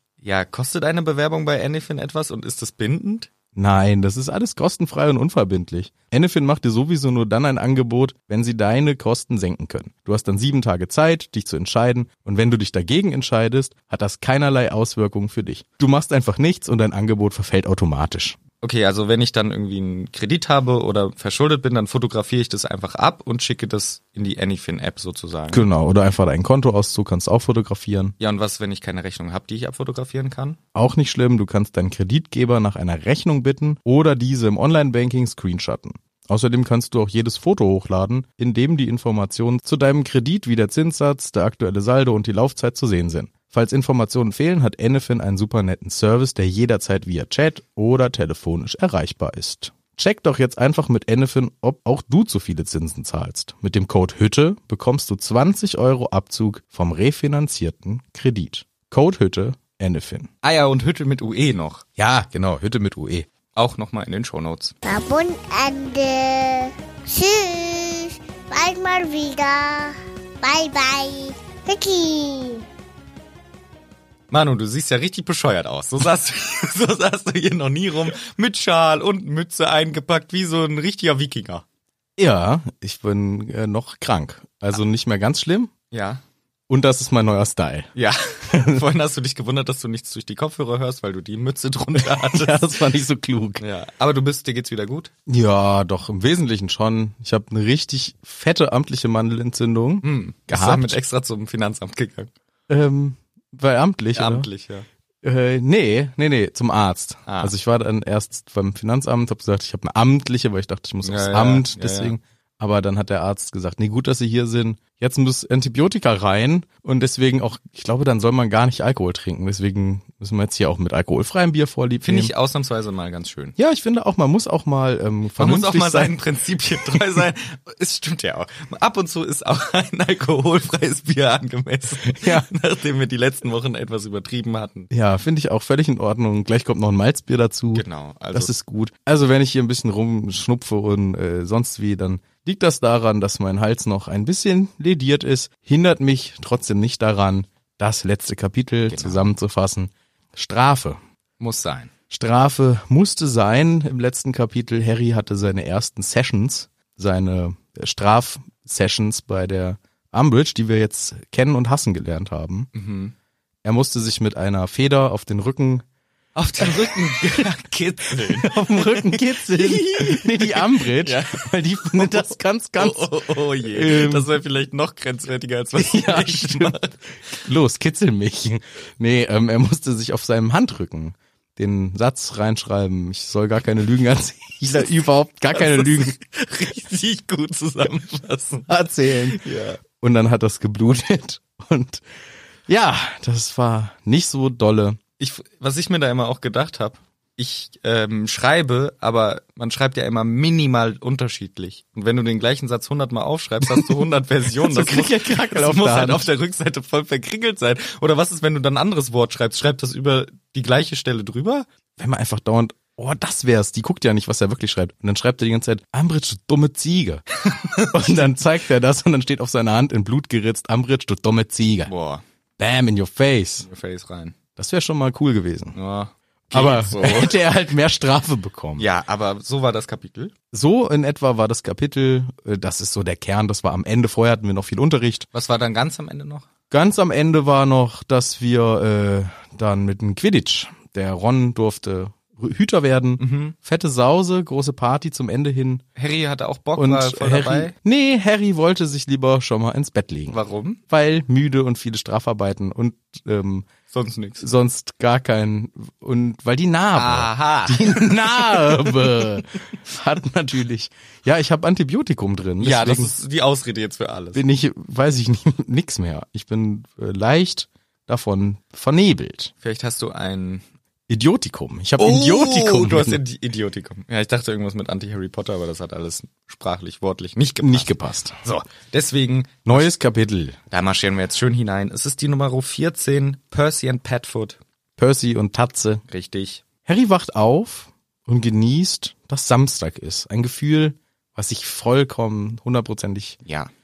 Ja, kostet eine Bewerbung bei Anyfin etwas und ist das bindend? Nein, das ist alles kostenfrei und unverbindlich. Enefin macht dir sowieso nur dann ein Angebot, wenn sie deine Kosten senken können. Du hast dann sieben Tage Zeit, dich zu entscheiden und wenn du dich dagegen entscheidest, hat das keinerlei Auswirkungen für dich. Du machst einfach nichts und dein Angebot verfällt automatisch. Okay, also wenn ich dann irgendwie einen Kredit habe oder verschuldet bin, dann fotografiere ich das einfach ab und schicke das in die Anyfin-App sozusagen. Genau, oder einfach deinen Kontoauszug kannst auch fotografieren. Ja, und was, wenn ich keine Rechnung habe, die ich abfotografieren kann? Auch nicht schlimm, du kannst deinen Kreditgeber nach einer Rechnung bitten oder diese im Online-Banking screenshotten. Außerdem kannst du auch jedes Foto hochladen, in dem die Informationen zu deinem Kredit wie der Zinssatz, der aktuelle Saldo und die Laufzeit zu sehen sind. Falls Informationen fehlen, hat Anyfin einen super netten Service, der jederzeit via Chat oder telefonisch erreichbar ist. Check doch jetzt einfach mit Anyfin, ob auch du zu viele Zinsen zahlst. Mit dem Code Hütte bekommst du 20 Euro Abzug vom refinanzierten Kredit. Code Hütte, Anyfin. Ah ja, und Hütte mit UE noch. Ja, genau, Hütte mit UE. Auch nochmal in den Shownotes. Verbund Ende. Tschüss. Bald mal wieder. Bye bye. Vicky. Manu, du siehst ja richtig bescheuert aus. So saßt, so saßt du hier noch nie rum mit Schal und Mütze eingepackt wie so ein richtiger Wikinger. Ja, ich bin äh, noch krank. Also nicht mehr ganz schlimm. Ja. Und das ist mein neuer Style. Ja. Vorhin hast du dich gewundert, dass du nichts durch die Kopfhörer hörst, weil du die Mütze drunter Ja, hattest. das war nicht so klug. ja. Aber du bist, dir geht's wieder gut? Ja, doch, im Wesentlichen schon. Ich habe eine richtig fette amtliche Mandelentzündung. Hm. Bist du Gehabt. damit extra zum Finanzamt gegangen? Ähm, weil amtlich, Amtlich, ja. oder? Äh, nee, nee, nee, zum Arzt. Ah. Also ich war dann erst beim Finanzamt, habe gesagt, ich habe eine amtliche, weil ich dachte, ich muss Ja, aufs ja, Amt, ja, deswegen. Aber dann hat der Arzt gesagt, nee, gut, dass Sie hier sind. Jetzt muss Antibiotika rein und deswegen auch, ich glaube, dann soll man gar nicht Alkohol trinken. Deswegen müssen wir jetzt hier auch mit alkoholfreiem Bier vorlieb Finde nehmen. ich ausnahmsweise mal ganz schön. Ja, ich finde auch, man muss auch mal ähm, Man muss auch vernünftig mal sein. seinen Prinzipien treu sein. Es stimmt ja auch. Ab und zu ist auch ein alkoholfreies Bier angemessen. Ja. Nachdem wir die letzten Wochen etwas übertrieben hatten. Ja, finde ich auch völlig in Ordnung. Gleich kommt noch ein Malzbier dazu. Genau. Also Das ist gut. Also wenn ich hier ein bisschen rumschnupfe und äh, sonst wie, dann liegt das daran, dass mein Hals noch ein bisschen lediert ist. Hindert mich trotzdem nicht daran, das letzte Kapitel zusammenzufassen. Strafe. muss sein. Strafe musste sein im letzten Kapitel. Harry hatte seine ersten Sessions, seine äh, Strafsessions bei der Umbridge, die wir jetzt kennen und hassen gelernt haben. Er musste sich mit einer Feder auf den Rücken Auf den Rücken kitzeln. auf dem Rücken kitzeln. nee, die Umbridge, Ja. weil die findet das ganz, ganz Oh, oh, oh je. Ähm. Das wäre vielleicht noch grenzwertiger als was ich Ja, echt stimmt. mache. los, kitzel mich. Nee, ähm, er musste sich auf seinem Handrücken den Satz reinschreiben, ich soll gar keine Lügen erzählen. Ich soll überhaupt gar keine Das ist Lügen Richtig gut zusammenfassen. erzählen. Ja. Und dann hat das geblutet. Und ja, das war nicht so dolle. ich, was ich mir da immer auch gedacht habe, ich ähm, schreibe, aber man schreibt ja immer minimal unterschiedlich. Und wenn du den gleichen Satz 100 Mal aufschreibst, hast du 100 Versionen. So kriegt ihr Krackel das auf muss der halt Hand. auf der Rückseite voll verkringelt sein. Oder was ist, wenn du dann ein anderes Wort schreibst? Schreibst das über die gleiche Stelle drüber? Wenn man einfach dauernd, oh, das wär's. Die guckt ja nicht, was er wirklich schreibt. Und dann schreibt er die ganze Zeit, Ambridge, du dumme Ziege. und dann zeigt er das und dann steht auf seiner Hand in Blut geritzt, Ambridge, du dumme Ziege. Boah, Bam, in your face. Face rein. Das wäre schon mal cool gewesen. Ja, geht Aber so. hätte er halt mehr Strafe bekommen. ja, aber so war das Kapitel. So in etwa war das Kapitel, äh, das ist so der Kern, das war am Ende. Vorher hatten wir noch viel Unterricht. Was war dann ganz am Ende noch? Ganz am Ende war noch, dass wir äh, dann mit dem Quidditch, der Ron durfte Hüter werden, Mhm. fette Sause, große Party zum Ende hin Harry hatte auch Bock, und war voll Harry, dabei. nee, Harry wollte sich lieber schon mal ins Bett legen, Warum? weil müde und viele Strafarbeiten und ähm, Sonst nix. sonst gar kein und weil die Narbe, Aha. die Narbe hat natürlich, ja, ich habe Antibiotikum drin, Ja, das deswegen ist die Ausrede jetzt für alles. bin ich, weiß ich nicht, nix mehr. Ich bin äh, leicht davon vernebelt. Vielleicht hast du ein Idiotikum. Ich habe Idiotikum. Oh, Du hast Idi Idiotikum. Ja, ich dachte irgendwas mit Anti-Harry Potter, aber das hat alles sprachlich, wortlich nicht gepasst. nicht gepasst. so, deswegen, Neues Kapitel. da marschieren wir jetzt schön hinein. Es ist die Nummer 14, Percy and Padfoot. Percy und Tatze. Richtig. Harry wacht auf und genießt, dass Samstag ist. Ein Gefühl, was ich vollkommen hundertprozentig Ja.